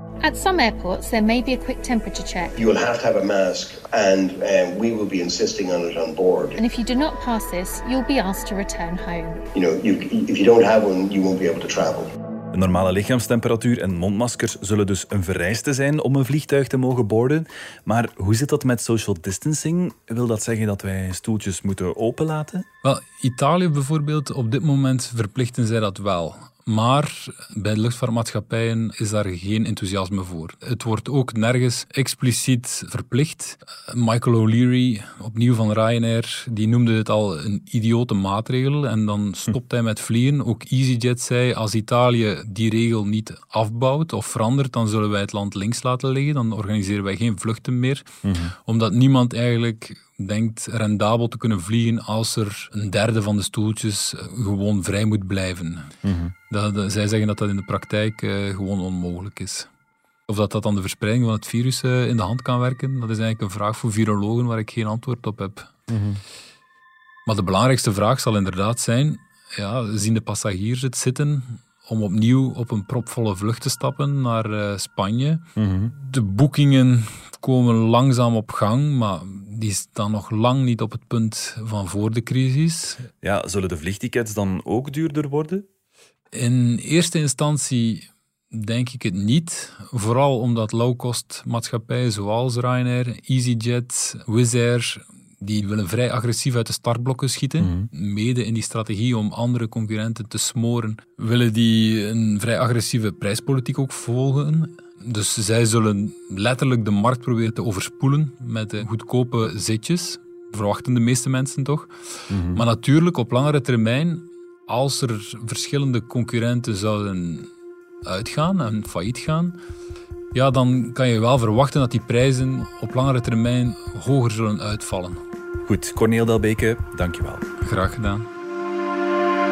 At some airports, there may be a quick temperature check. You will have to have a mask, and um, we will be insisting on it on board. And if you do not pass this, you'll be asked to return home. You know, you, if you don't have one, you won't be able to travel. Een normale lichaamstemperatuur en mondmaskers zullen dus een vereiste zijn om een vliegtuig te mogen boorden. Maar hoe zit dat met social distancing? Wil dat zeggen dat wij stoeltjes moeten openlaten? Wel, Italië bijvoorbeeld, op dit moment verplichten zij dat wel. Maar bij de luchtvaartmaatschappijen is daar geen enthousiasme voor. Het wordt ook nergens expliciet verplicht. Michael O'Leary, opnieuw van Ryanair, die noemde het al een idiote maatregel. En dan stopt hij met vliegen. Ook EasyJet zei, als Italië die regel niet afbouwt of verandert, dan zullen wij het land links laten liggen. Dan organiseren wij geen vluchten meer. Omdat niemand eigenlijk denkt rendabel te kunnen vliegen als er een derde van de stoeltjes gewoon vrij moet blijven. Dat, dat, zij zeggen dat dat in de praktijk uh, gewoon onmogelijk is. Of dat dat dan de verspreiding van het virus uh, in de hand kan werken, dat is eigenlijk een vraag voor virologen waar ik geen antwoord op heb. Maar de belangrijkste vraag zal inderdaad zijn, ja, zien de passagiers het zitten om opnieuw op een propvolle vlucht te stappen naar uh, Spanje? De boekingen komen langzaam op gang, maar die staan nog lang niet op het punt van voor de crisis. Ja, zullen de vliegtickets dan ook duurder worden? In eerste instantie denk ik het niet. Vooral omdat low-cost maatschappijen zoals Ryanair, EasyJet, Wizz Air, die willen vrij agressief uit de startblokken schieten. Mm -hmm. Mede in die strategie om andere concurrenten te smoren, willen die een vrij agressieve prijspolitiek ook volgen. Dus zij zullen letterlijk de markt proberen te overspoelen met goedkope zitjes. Verwachten de meeste mensen toch. Mm -hmm. Maar natuurlijk, op langere termijn, als er verschillende concurrenten zouden uitgaan en failliet gaan, ja, dan kan je wel verwachten dat die prijzen op langere termijn hoger zullen uitvallen. Goed, Corneel Delbeke, dankjewel. Graag gedaan.